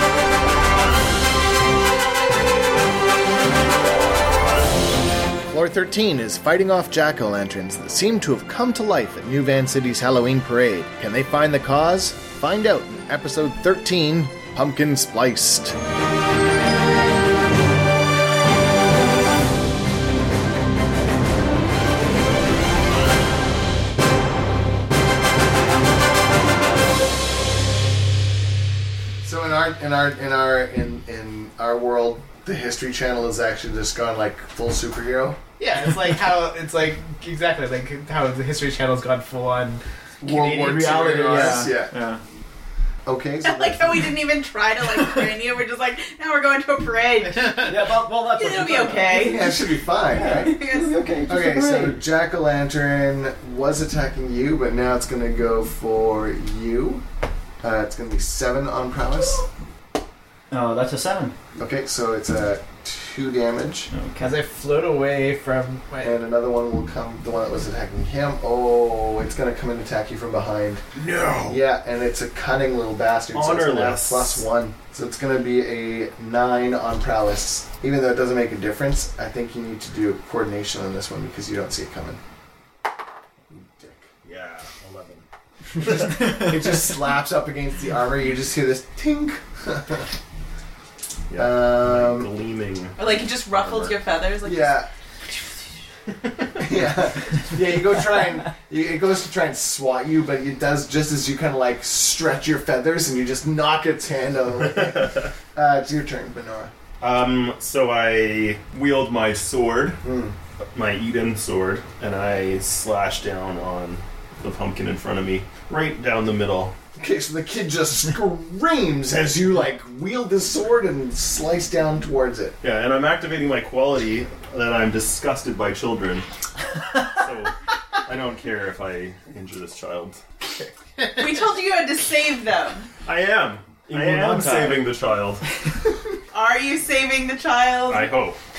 Floor 13 is fighting off jack o' lanterns that seem to have come to life at New Van City's Halloween parade. Can they find the cause? Find out in episode 13 Pumpkin Spliced. So in our in our in our in in our world, the History Channel has actually just gone like full superhero Yeah, it's like how it's like exactly like how the History Channel's gone full on. Canadian reality, heroes, yeah. Yeah. Okay. So like how we didn't even try to like train you. We're just like, now we're going to a parade. Yeah, well, well that's what It'll you be thought. okay. yeah, it should be fine, right? Because Okay, just Okay, a so parade. Jack o' Lantern was attacking you, but now it's gonna go for you. Uh, it's gonna be seven on prowess. Oh, that's a seven. Okay, so it's a two damage, As I float away from my and another one will come. The one that was attacking him. Oh, it's gonna come and attack you from behind. no, Yeah, and it's a cunning little bastard. So it's gonna have Honorless. plus one. So it's gonna be a nine on prowess. Even though it doesn't make a difference, I think you need to do coordination on this one because you don't see it coming. You dick. Yeah, eleven. it just slaps up against the armor. You just hear this tink. um, gleaming. or like you just ruffled your feathers. Like yeah. yeah, yeah. You go try and you, it goes to try and swat you, but it does just as you kind of like stretch your feathers and you just knock its hand out of the way. Uh, it's your turn, Benora. Um, so I wield my sword, Mm. my Eden sword, and I slash down on the pumpkin in front of me, right down the middle. Okay, so the kid just screams as you like wield the sword and slice down towards it. Yeah, and I'm activating my quality that I'm disgusted by children. so I don't care if I injure this child. we told you you had to save them. I am. I will am not die. saving the child. Are you saving the child? I hope.